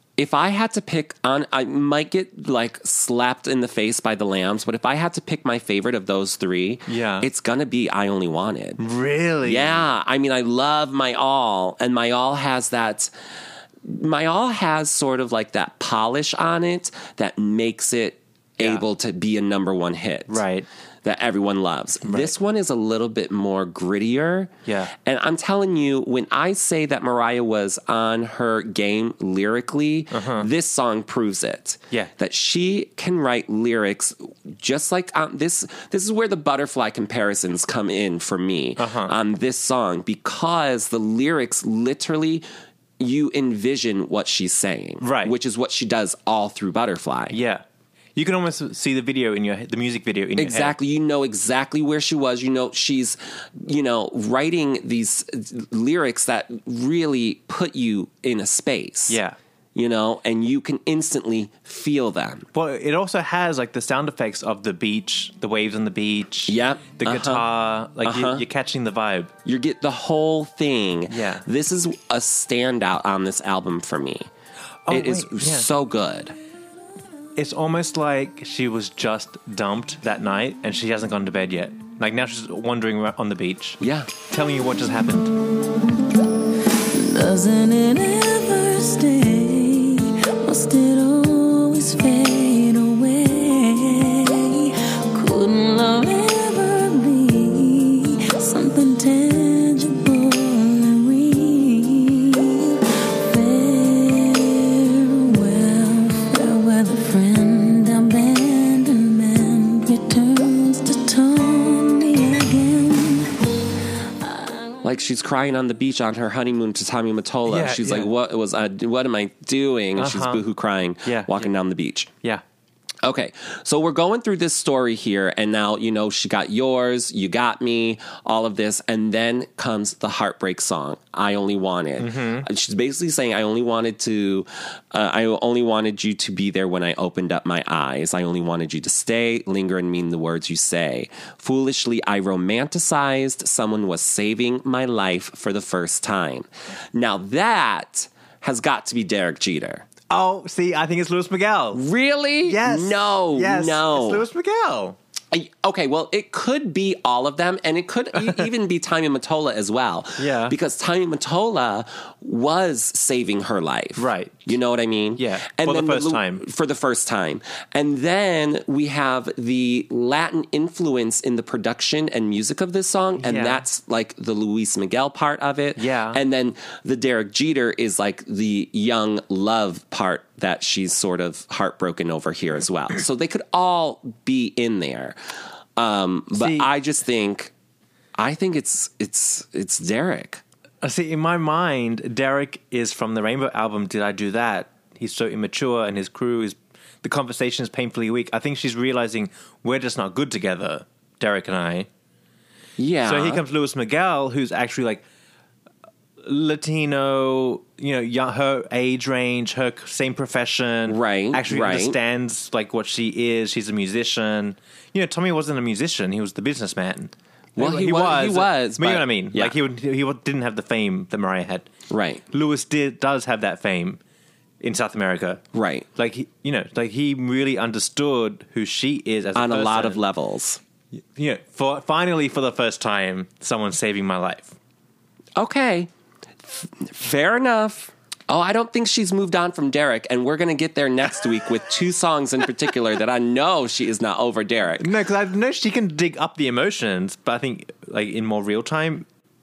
if I had to pick on, I might get like slapped in the face by the lambs, but if I had to pick my favorite of those three, Yeah. it's gonna be I Only Wanted. Really? Yeah, I mean, I love my all, and my all has that. My all has sort of like that polish on it that makes it Yeah. able to be a number one hit, Right. That everyone loves. This one is a little bit more grittier, Yeah. And I'm telling you, when I say that Mariah was on her game lyrically, Uh-huh. this song proves it. Yeah. that she can write lyrics just like um, this. This is where the butterfly comparisons come in for me Uh-huh. on this song because the lyrics literally. You envision what she's saying, Right. Which is what she does all through Butterfly. Yeah. You can almost see the video in your the music video in Exactly. You know exactly where she was. You know she's, you know, writing these uh, lyrics that really put you in a space. your head. Yeah. You know, and you can instantly feel them. Well, it also has like the sound effects of the beach, the waves on the beach. Yep. The Uh-huh. guitar, like you, you're catching the vibe. You get the whole thing. Yeah. This is a standout on this album for me. it is Oh, wait, yeah. so good. It's almost like she was just dumped that night and she hasn't gone to bed yet. Like now she's wandering ar- on the beach, Yeah. telling you what just happened. Doesn't it ever stay? Must it always fade away? Couldn't love ever be something tangible and real? Farewell, farewell, the friend abandonment returns to taunt me again. Like she's crying on the beach on her honeymoon to Tommy Mottola. Yeah, she's yeah. like, "What was I? What am I doing?" And she's Uh-huh. boohoo crying, Yeah. walking down the beach. Yeah. Okay, so we're going through this story here, and now, you know, she got yours, you got me, all of this, and then comes the heartbreak song, I Only Wanted. Mm-hmm. She's basically saying, I only wanted to, uh, I only wanted you to be there when I opened up my eyes. I only wanted you to stay, linger, and mean the words you say. Foolishly, I romanticized someone was saving my life for the first time. Now that has got to be Derek Jeter. Oh, see, I think it's Luis Miguel. Really? Yes. No. Yes. No. It's Luis Miguel. I- Okay, well, it could be all of them, and it could e- even be Tanya Matola as well. Yeah. because Tanya Matola was saving her life. Right. You know what I mean? Yeah, for the first Lu- time. For the first time, and then we have the Latin influence in the production and music of this song, and Yeah. that's like the Luis Miguel part of it. Yeah. and then the Derek Jeter is like the young love part that she's sort of heartbroken over here as well. So they could all be in there. Um, but See- I just think, I think it's it's it's Derek. Uh, See, in my mind, Derek is from the Rainbow album. Did I do that? He's so immature, and his crew is. The conversation is painfully weak. I think she's realizing we're just not good together, Derek and I. Yeah. So here comes Luis Miguel, who's actually like Latino, you know, young, her age range, her c- same profession, Right, Actually right. understands like what she is. She's a musician. You know, Tommy wasn't a musician; he was the businessman. Well, he wa- he was, But you know but- what I mean? yeah. Like he would, he would- didn't have the fame that Mariah had. right, Lewis did does have that fame in South America, right, Like he, you know, like he really understood who she is as on a lot person of levels. you know, for finally for the first time, someone's saving my life. Okay, F- fair enough. Oh, I don't think she's moved on from Derek, and we're gonna get there next week with two songs in particular that I know she is not over Derek. No, because I've noticed she can dig up the emotions, but I think like in more real time,